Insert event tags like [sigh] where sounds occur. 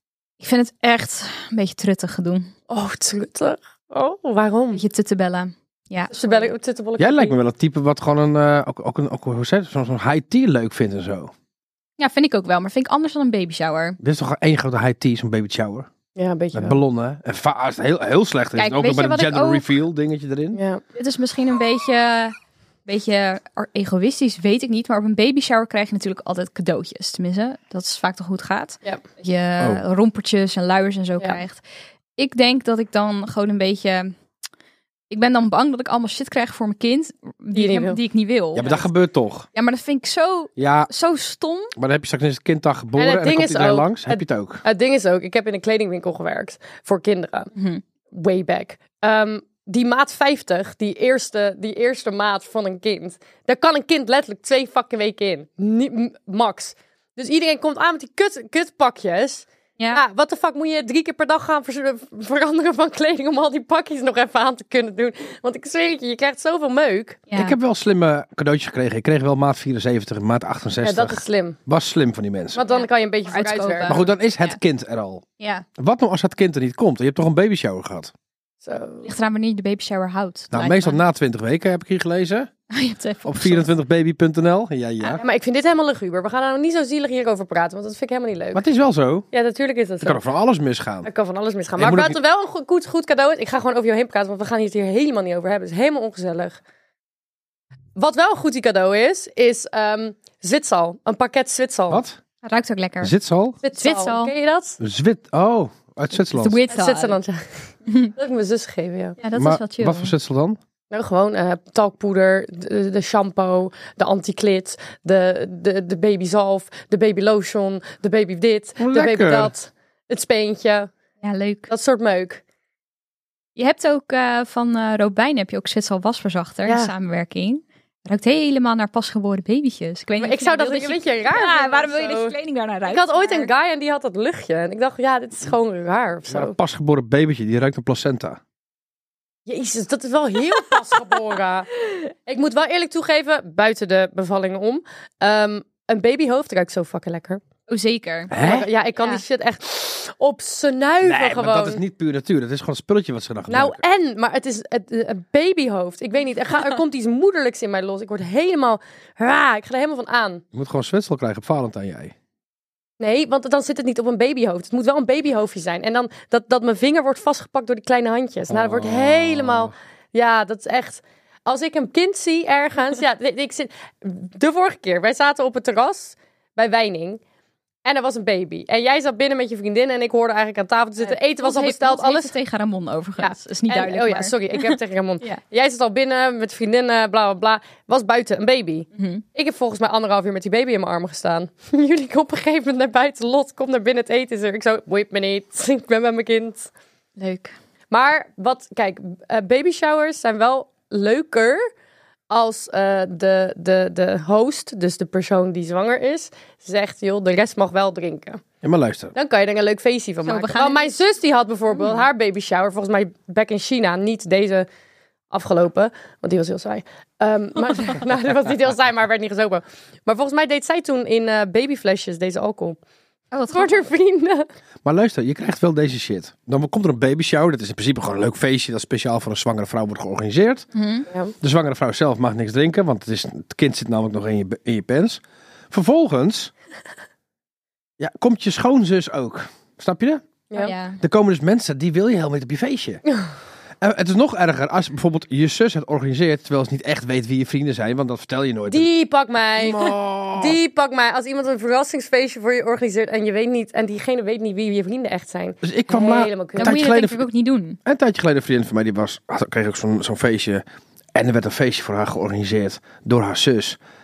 Ik vind het echt een beetje truttig gedoe. Een Oh, truttig. Oh, waarom? beetje tuttebellen. Ja. Ze bellen op Twitterbolletje. Jij lijkt me wel het type wat gewoon een, eh, ook, ook een, ook een hoe zeg je het, zo'n zo'n high tea leuk vindt en zo. ja, vind ik ook wel. Maar vind ik anders dan een baby shower. Dit is toch één grote high tea, zo'n baby shower. Ja, een beetje. Met wel. ballonnen. En va- als het heel, heel slecht is. Kijk, en ook weet nog je met een wat ik gender ook- reveal dingetje erin. Ja. Dit is misschien een beetje, beetje egoïstisch, weet ik niet. Maar op een baby shower krijg je natuurlijk altijd cadeautjes. Tenminste, dat is vaak toch hoe het gaat. Ja. Dat je Oh. rompertjes en luiers en zo Ja. krijgt. Ik denk dat ik dan gewoon een beetje... Ik ben dan bang dat ik allemaal shit krijg voor mijn kind die, je ik, niet hem- wil. die ik niet wil. Ja, maar dat gebeurt toch. Ja, maar dat vind ik zo, Ja, zo stom. maar dan heb je straks eens het kinddag geboren En en, het dan ding komt is iedereen ook- langs. Heb het- je het ook? Het ding is ook, ik heb in een kledingwinkel gewerkt voor kinderen. Mhm. Way back. Ehm, die maat 50, die eerste, die eerste maat van een kind. Daar kan een kind letterlijk twee fucking weken in. Niet, m- max. Dus iedereen komt aan met die kut, kutpakjes. Ja. Ja, wat de fuck moet je drie keer per dag gaan ver- veranderen van kleding... om al die pakjes nog even aan te kunnen doen? Want ik zweer het je, je krijgt zoveel meuk. Ja. Ik heb wel slimme cadeautjes gekregen. Ik kreeg wel maat 74 en maat 68. Ja, dat is slim. Was slim van die mensen. Want dan kan je een beetje Vooruitkopen. vooruit werken. Maar goed, dan is het Ja. kind er al. ja. Wat nou als dat kind er niet komt? Je hebt toch een babyshower gehad? Zo. Ligt eraan wanneer je de baby shower houdt. Nou, lijkt meestal me. na 20 weken heb ik hier gelezen. [laughs] Je hebt even Op 24baby.nl. Ja, ja. Ja, maar ik vind dit helemaal luguber. We gaan daar nog niet zo zielig hierover praten, want dat vind ik helemaal niet leuk. Maar het is wel zo. Ja, natuurlijk is dat Er zo. kan ook van alles misgaan. Er kan van alles misgaan. Je Maar moet wat ook wel een go- goed, goed cadeau is, ik ga gewoon over jou heen praten, want we gaan het hier helemaal niet over hebben. Het is helemaal ongezellig. Wat wel een goed cadeau is, is ehm zwitsal. Een pakket zwitsal. Wat? Ruikt ook lekker. Zwitsal? Zwitsal. Zwitsal. Ken je dat? Zwit. Oh, uit Zwitserland. Uit Uit Zwitserland, ja. dat heb ik mijn zus gegeven, ja. Ja, dat maar is wel chill. Wat voor Zwitsel dan? Nou, gewoon eh, talkpoeder, de, de shampoo, de anticlit, de, de, de babyzalf, de babylotion, de baby dit, Hoe de baby lekker. dat, het speentje, Ja, leuk. dat soort meuk. Je hebt ook eh, van eh Robijn heb je ook Zwitserland wasverzachter Ja. in samenwerking. Ruikt helemaal naar pasgeboren babytjes. Ik weet Maar niet ik of zou je dat wil een beetje raar vinden Ja, of waarom wil je zo. dat je kleding daarna Ik ruikt? had ooit Maar- een guy en die had dat luchtje. En ik dacht, ja, dit is gewoon raar of Maar zo. een pasgeboren babytje, die ruikt een placenta. Jezus, dat is wel heel [laughs] pasgeboren. ik moet wel eerlijk toegeven, buiten de bevallingen om. ehm, een babyhoofd ruikt zo fucking lekker. Oh, zeker. Hè? Ja, ik kan Ja. die shit echt op snuiven Nee, gewoon. maar dat is niet puur natuur. Dat is gewoon een spulletje wat ze dan Nou, gebruiken. en, maar het is het, eh, een babyhoofd. Ik weet niet, er, ga- er komt iets moederlijks in mij los. Ik word helemaal, ra, ik ga er helemaal van aan. Je moet gewoon Zwitsel krijgen op Valentijn, jij. Nee, want dan zit het niet op een babyhoofd. Het moet wel een babyhoofdje zijn. En dan dat, dat mijn vinger wordt vastgepakt door die kleine handjes. Nou, dat wordt Oh. helemaal, ja, dat is echt... Als ik een kind zie ergens, ja, ik ik zit... De vorige keer, wij zaten op het terras bij Weining... En er was een baby. En jij zat binnen met je vriendin en ik hoorde eigenlijk aan tafel te zitten. Eten was al Hans heeft- besteld, Hans heeft alles het tegen Ramon overigens. Ja. Is niet En- duidelijk. Oh ja, maar- sorry, ik heb tegen Ramon. [laughs] Ja. Jij zit al binnen met vriendinnen, bla bla bla. Was buiten een baby. Mhm. Ik heb volgens mij anderhalf uur met die baby in mijn armen gestaan. [laughs] Jullie komen op een gegeven moment naar buiten. Lot, kom naar binnen, het eten is er. Ik zo, boeit me niet. [laughs] Ik ben met mijn kind. Leuk. Maar wat, kijk, eh, baby showers zijn wel leuker als eh, de, de, de host, dus de persoon die zwanger is, zegt, joh, de rest mag wel drinken. Ja, maar luister. Dan kan je er een leuk feestje van Zo, we maken. gaan Mm. Want mijn zus die had bijvoorbeeld haar baby shower, volgens mij back in China, niet deze afgelopen, want die was heel saai. [laughs] Ehm, maar, [laughs] nou, dat was niet heel saai, maar werd niet gezopen. Maar volgens mij deed zij toen in eh, babyflesjes deze alcohol. Oh, wat Voor haar vrienden. Maar luister, je krijgt wel deze shit. Dan komt er een baby shower. Dat is in principe gewoon een leuk feestje dat speciaal voor een zwangere vrouw wordt georganiseerd. Ja. De zwangere vrouw zelf mag niks drinken, want het, is, het kind zit namelijk nog in je, in je pens. Vervolgens ja, komt je schoonzus ook. Snap je? Oh, Ja. Ja. Er komen dus mensen, die wil je helemaal niet op je feestje. En het is nog erger als bijvoorbeeld je zus het organiseert, terwijl ze niet echt weet wie je vrienden zijn, want dat vertel je nooit. Die pak mij. Oh. Die pak mij. Als iemand een verrassingsfeestje voor je organiseert en je weet niet, en diegene weet niet wie je vrienden echt zijn. Dus ik kwam la- Helemaal kut. een, Dan moet tijdje je dat geleden, denk ik ook niet doen. een tijdje geleden een vriend van mij die was, had, kreeg ook zo'n zo'n feestje. En er werd een feestje voor haar georganiseerd door haar zus.